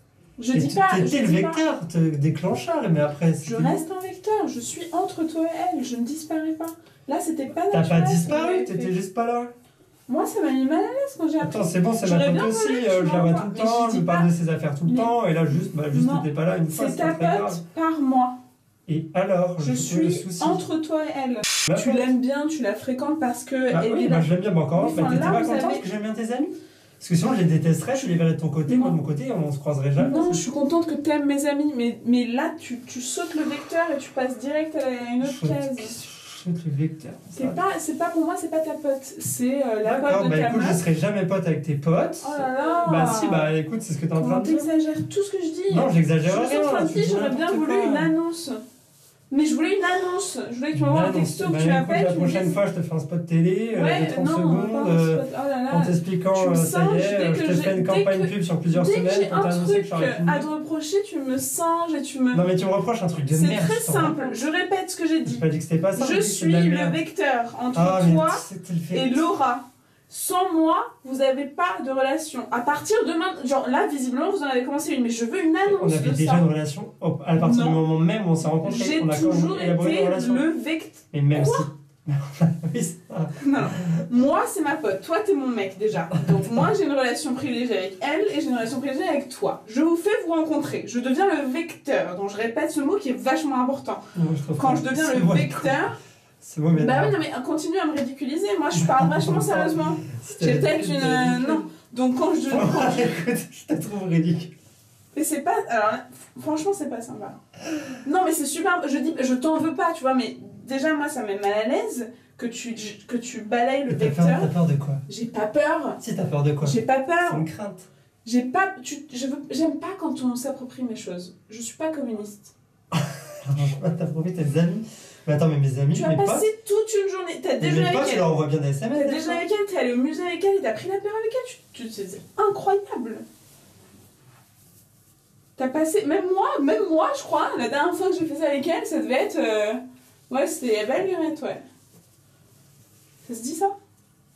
je Et dis pas. T'étais le pas- vecteur, te déclencheur, mais après. Je reste un vecteur, je suis entre toi et elle, je ne disparais pas. Là, c'était pas T'as naturel. pas ce que disparu, t'étais juste pas là. Moi, ça m'a mis mal à l'aise quand j'ai appris. Attends, c'est bon, c'est ma aussi, euh, je la vois tout le temps, je me parle pas- de ses affaires tout le Mais- temps, et là, juste, bah, juste t'étais pas là une fois, C'est ta pas pote par moi. Et alors, Je suis entre toi et elle. Ma Tu l'aimes bien, tu la fréquentes parce que. Bah elle oui, est bah je l'aime bien, mais encore, Mais bah, t'étais pas contente que j'aime bien tes amis Parce que sinon, je les détesterais, je les verrais de ton côté, moi de mon côté, on se croiserait jamais. Non, je suis contente que t'aimes mes amis, mais, mais là, tu, tu sautes le vecteur et tu passes direct à une autre case. saute le vecteur. C'est pas, c'est pas pour moi, c'est pas ta pote, c'est euh, la pote de bah ta écoute, je serai jamais pote avec tes potes. Oh là là Bah si, bah écoute, c'est ce que t'es en train de dire. t'exagères tout ce que je dis? Non, Je j'exagère suis rien. en train de tu dire, j'aurais bien voulu quoi. une annonce. Mais je voulais une annonce. Je voulais que tu m'envoies un Bah texto, bah que tu écoute, appelles, La tu prochaine fois, je te fais un spot télé euh, Ouais, de 30 non, secondes euh, t'expliquant, Tu me euh, ça singes y est, euh, que je te j'ai- fais une campagne que- pub sur plusieurs Dès que semaines j'ai pour t'annoncer que avec une à te reprocher, tu me singes et tu me. Non mais tu me reproches un truc de C'est merde. très t'en rends simple. Je répète ce que j'ai J'ai dit. pas dit que c'était pas ça. Je j'ai que suis le vecteur entre Ah mais toi fait. et Laura. Sans moi, vous n'avez pas de relation. À partir de maintenant, genre là, visiblement, vous en avez commencé une, mais je veux une On annonce avait de déjà ça. une relation à partir du Non. moment même où on s'est rencontrés. J'ai on a toujours une été relation. le vecteur. Et même si. oui, c'est ça. Non, moi c'est ma pote, toi t'es mon mec déjà. Donc moi j'ai une relation privilégiée avec elle et j'ai une relation privilégiée avec toi. Je vous fais vous rencontrer. Je deviens le vecteur. Donc je répète ce mot qui est vachement important. Non, je Quand je deviens le vecteur, C'est moi, mais. bah oui non mais continue à me ridiculiser. Moi je parle vachement sérieusement. J'ai peut-être une ridicule. non. Donc quand je quand je- Écoute, je te trouve ridicule. Mais c'est pas alors franchement c'est pas sympa. Non mais c'est super. Je dis je t'en veux pas tu vois mais déjà moi ça me met mal à l'aise que tu que tu balayes le Et T'as peur, t'as vecteur. peur de quoi? J'ai pas peur. Si t'as peur de quoi? J'ai pas C'est peur. une crainte. J'ai pas, tu, je veux, j'aime pas quand on s'approprie mes choses. Je suis pas communiste. T'as promis tes amis? Mais attends, mais mes amis, Tu as mes potes. passé toute une journée, t'as déjeuné avec elle, leur bien des t'as SMS. des déjeuné avec elle, t'es allé au musée avec elle, et t'as pris l'apéro avec elle. Tu, tu, c'est c'est incroyable. T'as passé, même moi, même moi, je crois, la dernière fois que j'ai fait ça avec elle, ça devait être, euh, ouais, c'était belle lurette, ouais. Ça se dit ça?